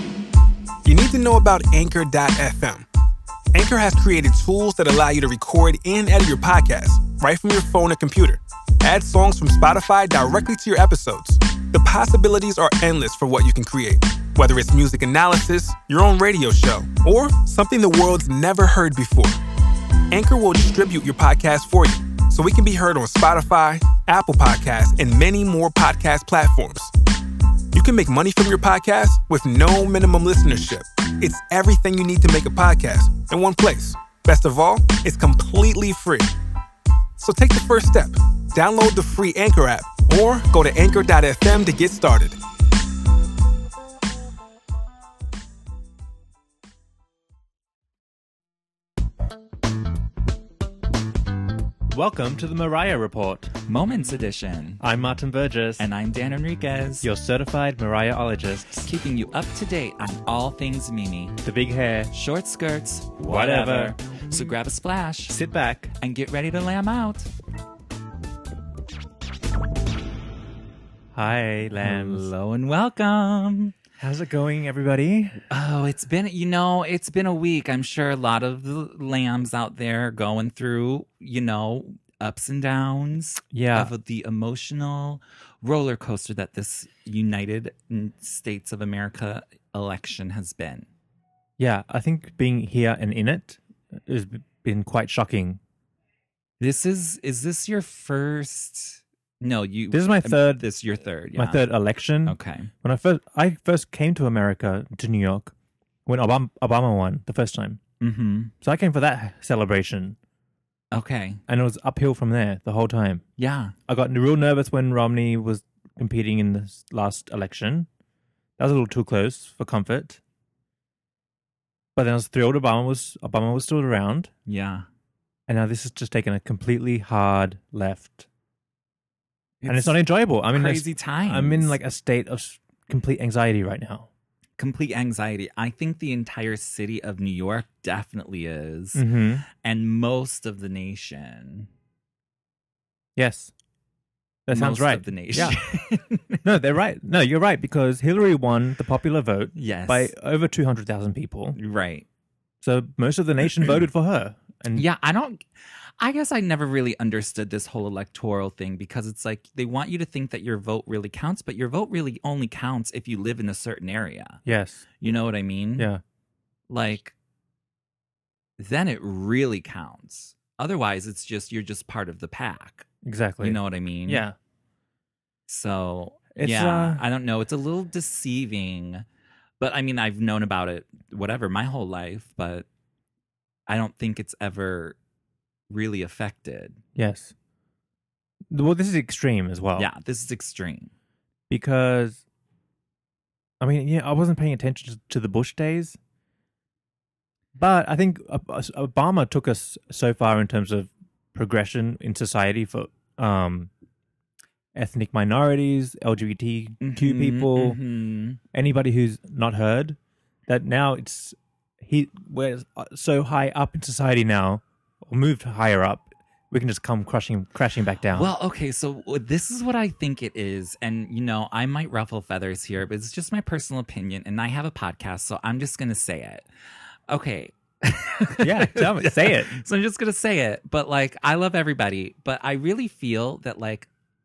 You need to know about Anchor.fm. Anchor has created tools that allow you to record and edit your podcast right from your phone or computer. Add songs from Spotify directly to your episodes. The possibilities are endless for what you can create, whether it's music analysis, your own radio show, or something the world's never heard before. Anchor will distribute your podcast for you so it can be heard on Spotify, Apple Podcasts, and many more podcast platforms. You can make money from your podcast with no minimum listenership. It's everything you need to make a podcast in one place. Best of all, it's completely free. So take the first step. Download the free Anchor app or go to anchor.fm to get started. Welcome to the Mariah Report. Moments Edition. I'm Martin Burgess, And I'm Dan Enriquez, your certified Mariahologist. keeping you up to date on all things Mimi. The big hair. Short skirts, Whatever. whatever. So grab a splash Sit back. and get ready to lamb out. Hi, lambs. Hello and welcome. How's it going, everybody? Oh, it's been, you know, it's been a week. I'm sure a lot of the lambs out there are going through, you know, ups and downs Yeah. of the emotional roller coaster that this United States of America election has been. Yeah, I think being here and in it has been quite shocking. This is is this your first? No, you. This is my I mean, third- This your third. My yeah. third election. Okay. When I first I first came to America to New York when Obama, Obama won the first time. Mm-hmm. So I came for that celebration, Okay. and it was uphill from there the whole time. Yeah. I got real nervous when Romney was competing in this last election. That was a little too close for comfort. But then I was thrilled Obama was Obama was still around, Yeah. and now this has just taken a completely hard left, and it's not enjoyable. I'm in a, crazy time. I'm in like a state of s- complete anxiety right now. complete anxiety. I think the entire city of New York definitely is, Mm-hmm. and most of the nation. Yes, that sounds most right. Of the nation. no, they're right. No, you're right because Hillary won the popular vote yes. by over two hundred thousand people. right. So most of the nation voted for her, and Yeah, I don't. I guess I never really understood this whole electoral thing because it's like they want you to think that your vote really counts, but your vote really only counts if you live in a certain area. yes, You know what I mean? yeah. Like, then it really counts. Otherwise, it's just you're just part of the pack. Exactly. You know what I mean? Yeah. So It's, yeah, uh, I don't know. It's a little deceiving, but I mean, I've known about it whatever my whole life, but I don't think it's ever really affected. Yes. Well, this is extreme as well. Yeah, this is extreme. Because, I mean, yeah, I wasn't paying attention to- to the Bush days, but I think Ob- Obama took us so far in terms of progression in society for um, ethnic minorities, LGBTQ Mhm, people, mhm. anybody who's not heard. That now it's he we're so high up in society now, or moved higher up, we can just come crushing crashing back down. Well, okay, so w- this is what I think it is. And, you know, I might ruffle feathers here, but it's just my personal opinion. And I have a podcast, so I'm just going to say it. Okay. yeah, tell me, say it. So I'm just gonna say it, but like I love everybody, but I really feel that like